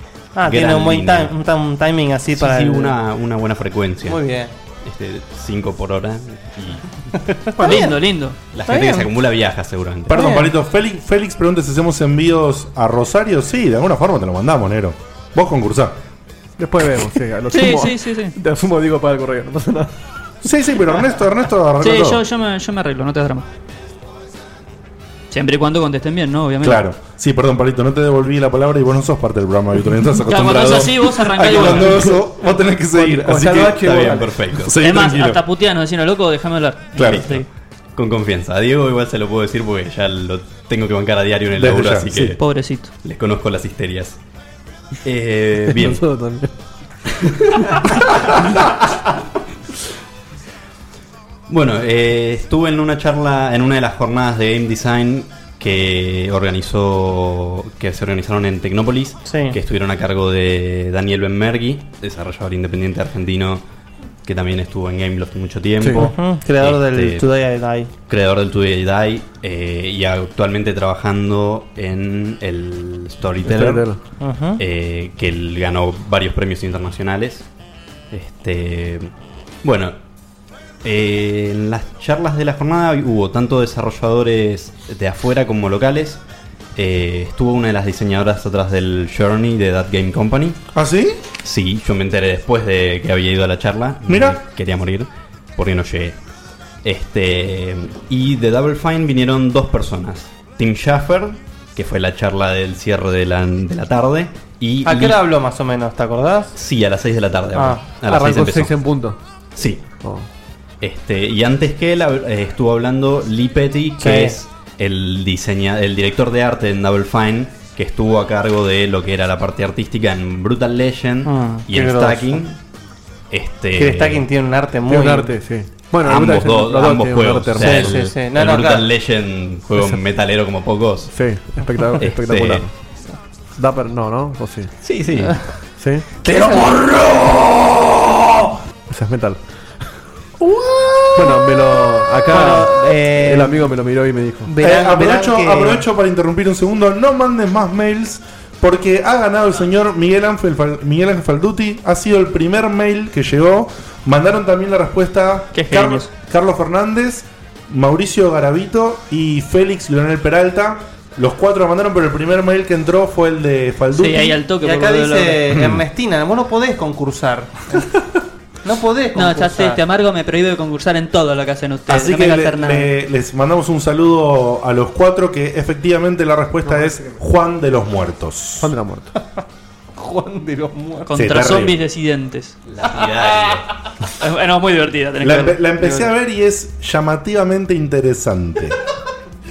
Ah, Gran tiene un buen línea. time- un tam- un timing así Sí, para. sí, el- una, una buena frecuencia. Muy bien. Este, 5 por hora. Y lindo, lindo. la Está gente bien. que se acumula viaja seguramente. Perdón, Palito, Félix, Félix pregunta si hacemos envíos a Rosario. Sí, de alguna forma te lo mandamos, Nero. Vos concursá. Después vemos, sí, a lo Sí, sumo- sí, sí, sí. Te asumo, digo para el correo, no pasa nada. Sí, sí, pero Ernesto, Ernesto Sí, arregló todo. yo, yo, me, yo me arreglo, no te das drama. Siempre y cuando contesten bien, ¿no? Obviamente. Claro. Sí, perdón, Palito, no te devolví la palabra y vos no sos parte del programa, Víctor. Estás Claro, cuando acostumbrado. es así, vos arrancás a que y vos- cuando eso, vos tenés que seguir. Cuando así está que el bache, vos dale. Seguí es más, tranquilo. hasta puteanos, decirnos loco, déjame hablar. Claro. Sí. Con confianza. A Diego igual se lo puedo decir porque ya lo tengo que bancar a diario en el Desde laburo, ya, así sí. que. Pobrecito. Les conozco las histerias. Eh, bien. Nosotros también. Bueno, eh, estuve en una charla, en una de las jornadas de game design que organizó, que se organizaron en Tecnópolis, que estuvieron a cargo de Daniel Benmergui, desarrollador independiente argentino que también estuvo en Gameloft mucho tiempo, Ujú, creador del Este, Today I Die. creador del Today I Die eh, y actualmente trabajando en el Storyteller, Storyteller. Ajá. eh, que él ganó varios premios internacionales. Este, bueno, eh, en las charlas de la jornada hubo tanto desarrolladores de afuera como locales. Eh, estuvo una de las diseñadoras atrás del Journey de That Game Company. ¿Ah, sí? Sí, yo me enteré después de que había ido a la charla. Mira. Me Quería morir porque no llegué. Este, y de Double Fine vinieron dos personas. Tim Schaffer, que fue la charla del cierre de la, de la tarde. Y ¿A qué hora habló más o menos? ¿Te acordás? Sí, a las 6 de la tarde. Ah, a las 6 arrancó empezó. seis en punto. Oh, Sí. Este, y antes que él hab- eh, estuvo hablando Lee Petty, que Sí. es el, diseña, el director de arte en Double Fine, que estuvo a cargo de lo que era la parte artística en Brutal Legend Ah, y qué en groso. Stacking. Este, Que Stacking tiene un arte muy. tiene un arte, sí. Bueno, ambos, Brutal Legend, dos- los dos ambos tienen un juegos. arte o sea, hermoso. el, Sí, sí, sí. No, el no, Brutal claro. Legend, juego Exacto. metalero como pocos. Sí, espectacular. Este, espectacular. Da per- no, ¿no? ¿O sí? Sí, sí. ¿Sí? ¡Te lo borro! Eso es metal. Bueno, me lo. Acá eh, el amigo me lo miró y me dijo. Eh, aprovecho, aprovecho para interrumpir un segundo. No mandes más mails porque ha ganado el señor Miguel Ángel, Fal- Miguel Ángel Falduti. Ha sido el primer mail que llegó. Mandaron también la respuesta Carlos, Carlos Fernández, Mauricio Garavito y Félix Leonel Peralta. Los cuatro mandaron, pero el primer mail que entró fue el de Falduti. Y acá dice Ernestina, vos no podés concursar. No podés No, ya concursar. sé, este amargo me prohíbe de concursar en todo lo que hacen ustedes. Así Este, no que me haga le- hacer nada. le- les mandamos un saludo a los cuatro que efectivamente la respuesta es Juan de los Muertos. Juan de los Muertos. Juan de los muertos. Sí, Contra terrible. zombies decidentes. Es- Bueno, es muy divertida. tenés La, que empe- verla. la empecé a ver y es llamativamente interesante.